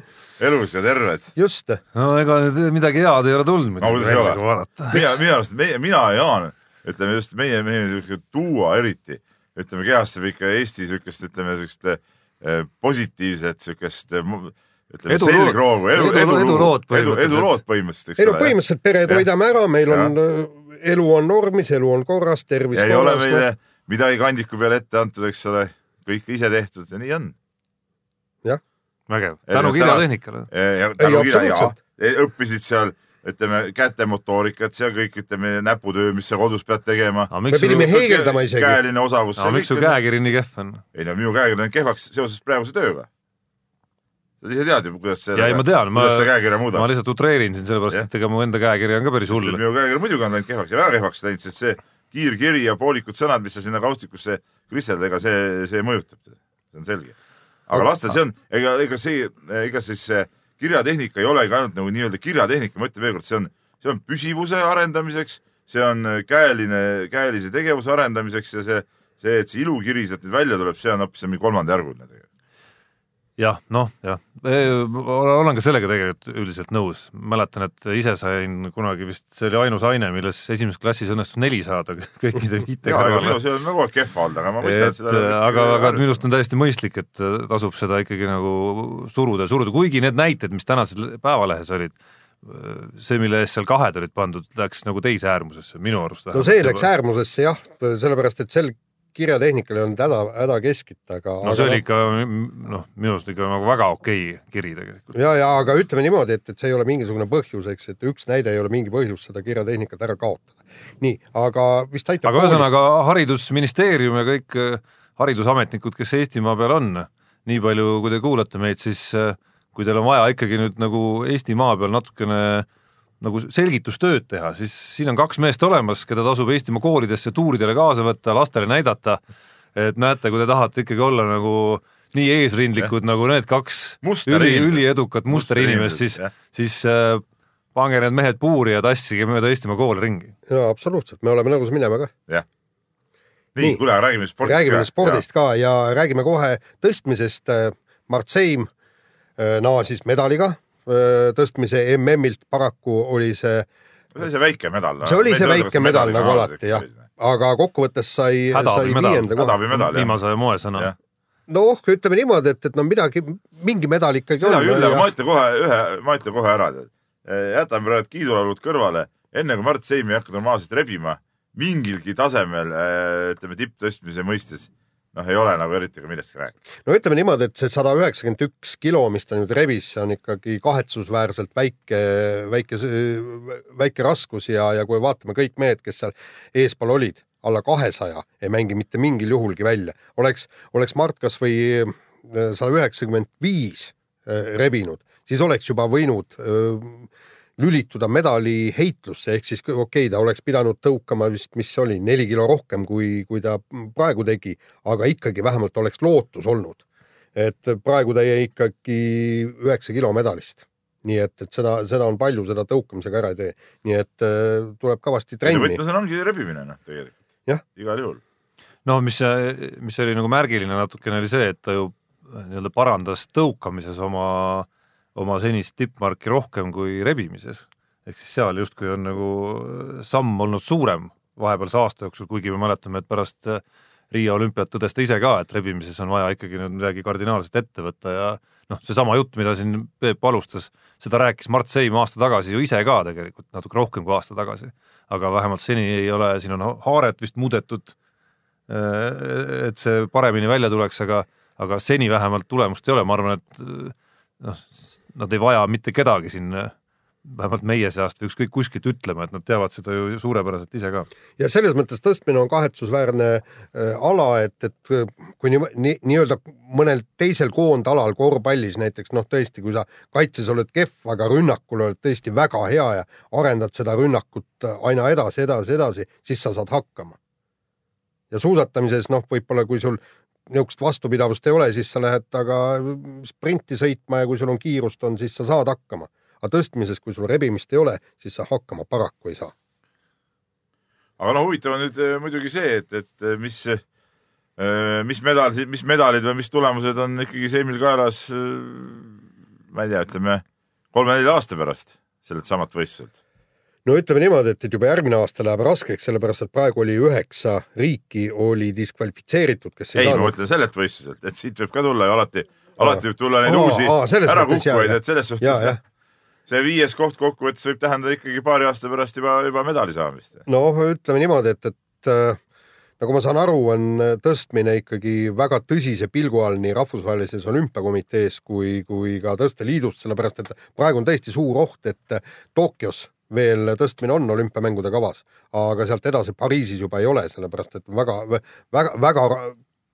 elus ja terved. just no ega nüüd midagi head ei ole tulnud No kuidas ei ole? mina, minu arust meie, mina ja Jaan, ütleme just meie, meie siuke duo eriti, ütleme kehastab ikka Eesti siukest, ütleme siukest eh, positiivset siukest eh, ütleme Edulood- selgroogu, edu, edu- edu, edulood edu, põhimõtteliselt. edulood põhimõtteliselt, ei no eks ole. põhimõtteliselt pered Jah. hoidame ära, meil on öö, elu on normis, elu on korras, tervis ja ei ole korras. meile midagi kandiku peale ette antud, eks ole, kõik ise tehtud ja nii on. vägev, tänu et kirjatehnikale. tänu kirja ja õppisid seal ütleme kätemotoorikat, seal kõik ütleme näputöö, mis sa kodus pead tegema. aga me pidime heegeldama isegi. käeline osavus. aga miks su käekiri nii kehv on? ei no minu käekiri on kehvaks seoses praeguse tööga. sa ise tead ju, kuidas see Ja ei, ma tean, ma- see ma lihtsalt utreerin siin sellepärast, et ega mu enda käekiri on ka päris hull. minu käekiri muidugi on läinud kehvaks ja väga kehvaks läinud, sest see kiirkiri ja poolikud sõnad, mis sa sinna kaustikusse kristelda, ega see, see mõjutab, see on selge. Aga lastel see on, ega, ega see, ega siis see kirjatehnika ei olegi ainult nagu nii-öelda kirjatehnika, ma ütlen veel kord, see on, see on püsivuse arendamiseks, see on käeline, käelise tegevuse arendamiseks ja see, see, et see ilukiri sealt nüüd välja tuleb, see on hoopis mingi kolmandajärguline tegelikult. jah, noh, jah, olen ka sellega tegelikult üldiselt nõus. mäletan, et ise sain kunagi vist, see oli ainus aine, milles esimeses klassis õnnestus neli saada kõikide viite kõrvale minu. see on väga kehva olnud, aga ma mõistan, et et seda aga, aga minu arust on täiesti mõistlik, et tasub seda ikkagi nagu suruda, suruda, kuigi need näited, mis tänases Päevalehes olid, see, mille eest seal kahed olid pandud, läks nagu teise äärmusesse, minu arust no see läks äärmusesse jah, sellepärast et sel kirjatehnikal ei olnud häda, häda keskit, aga. no see oli ikka noh, minu arust ikka nagu väga okei kiri tegelikult. ja, ja aga ütleme niimoodi, et, et see ei ole mingisugune põhjus, eks, et üks näide ei ole mingi põhjus seda kirjatehnikat ära kaotada. nii, aga vist aitab. aga ühesõnaga Haridusministeerium ja kõik äh, haridusametnikud, kes Eestimaa peal on, nii palju, kui te kuulate meid, siis äh, kui teil on vaja ikkagi nüüd nagu Eestimaa peal natukene nagu selgitustööd teha, siis siin on kaks meest olemas, keda tasub Eestimaa koolidesse tuuridele kaasa võtta, lastele näidata, et näete, kui te tahate ikkagi olla nagu nii eesrindlikud nagu need kaks üli, üliedukat musterinimest, siis siis äh, pange need mehed puuri ja tassige mööda Eestimaa koole ringi. jaa, absoluutselt, me oleme nõus minema ka. nii, Nii. nii, kuule, räägime spordist räägime spordist ka ja räägime kohe tõstmisest. Mart Seim äh, naasis medaliga äh, tõstmise MM-ilt, paraku oli see, see oli see väike medal. see oli see väike medal nagu alati jah, aga kokkuvõttes sai, sai viienda koha. hädaabimedal jah. viimase moesõna Jah.. noh, ütleme niimoodi, et, et no midagi, mingi medal ikkagi seda on. küll, aga ma ütlen kohe ühe, ma ütlen kohe ära, tead. jätame praegu kiidulaulud kõrvale, enne kui Mart Seim ei hakka normaalselt rebima, mingilgi tasemel, ütleme tipptõstmise mõistes, noh, ei ole nagu eriti ka millestki rääkida. no ütleme niimoodi, et see sada üheksakümmend üks kilo, mis ta nüüd rebis, see on ikkagi kahetsusväärselt väike, väike, väike raskus ja, ja kui vaatame kõik mehed, kes seal eespool olid, alla kahesaja ei mängi mitte mingil juhulgi välja. oleks, oleks Mart kasvõi sada üheksakümmend viis äh, rebinud, siis oleks juba võinud öö, lülituda medali heitlusse, ehk siis okei okay,, ta oleks pidanud tõukama vist, mis see oli, neli kilo rohkem, kui, kui ta praegu tegi, aga ikkagi vähemalt oleks lootus olnud. et praegu ta jäi ikkagi üheksa kilo medalist. nii et, et seda, seda on palju, seda tõukamisega ära ei tee. nii et äh, tuleb kõvasti trenni. võtmes ongi rebimine, noh, tegelikult. Jah. igal juhul. no mis, mis oli nagu märgiline natukene oli see, et ta ju nii-öelda parandas tõukamises oma, oma senist tippmarki rohkem kui rebimises. ehk siis seal justkui on nagu samm olnud suurem vahepealse aasta jooksul, kuigi me mäletame, et pärast Riia olümpiat tõdes ta ise ka, et rebimises on vaja ikkagi nüüd midagi kardinaalselt ette võtta ja noh, seesama jutt, mida siin Peep alustas, seda rääkis Mart Seim aasta tagasi ju ise ka tegelikult, natuke rohkem kui aasta tagasi. aga vähemalt seni ei ole, siin on haaret vist muudetud Äh, et see paremini välja tuleks, aga, aga seni vähemalt tulemust ei ole, ma arvan, et noh, nad ei vaja mitte kedagi siin, vähemalt meie seast või ükskõik kuskilt ütlema, et nad teavad seda ju suurepäraselt ise ka. ja selles mõttes tõstmine on kahetsusväärne äh, ala, et, et äh, kui nii, nii, nii-öelda mõnel teisel koondalal korvpallis näiteks noh, tõesti, kui sa kaitses oled kehv, aga rünnakul oled tõesti väga hea ja arendad seda rünnakut aina edasi, edasi, edasi, siis sa saad hakkama. ja suusatamises noh, võib-olla kui sul niisugust vastupidavust ei ole, siis sa lähed aga sprinti sõitma ja kui sul on kiirust on, siis sa saad hakkama. aga tõstmises, kui sul rebimist ei ole, siis sa hakkama paraku ei saa. aga no huvitav on nüüd eh, muidugi see, et, et eh, mis, mis medal, mis medalid või mis tulemused on ikkagi Seimil kaelas, ma ei tea, ütleme kolme-nelja aasta pärast sellelt samalt võistluselt. No ütleme niimoodi, et, et juba järgmine aasta läheb raskeks, sellepärast et praegu oli üheksa riiki oli diskvalifitseeritud, kes ei, ei, ma saanud. mõtlen sellelt võistluselt, et siit võib ka tulla ju alati, alati võib tulla neid Aa, uusi ärakukkujaid, et selles suhtes jah. see viies koht kokkuvõttes võib tähendada ikkagi paari aasta pärast juba, juba medali saamist. noh, ütleme niimoodi, et, et äh, nagu ma saan aru, on tõstmine ikkagi väga tõsise pilgu all nii rahvusvahelises olümpiakomitees kui, kui ka tõsteliidus, sellepärast et praegu on tõesti suur oht, et Tokyos veel tõstmine on olümpiamängude kavas, aga sealt edasi Pariisis juba ei ole, sellepärast et väga, väga, väga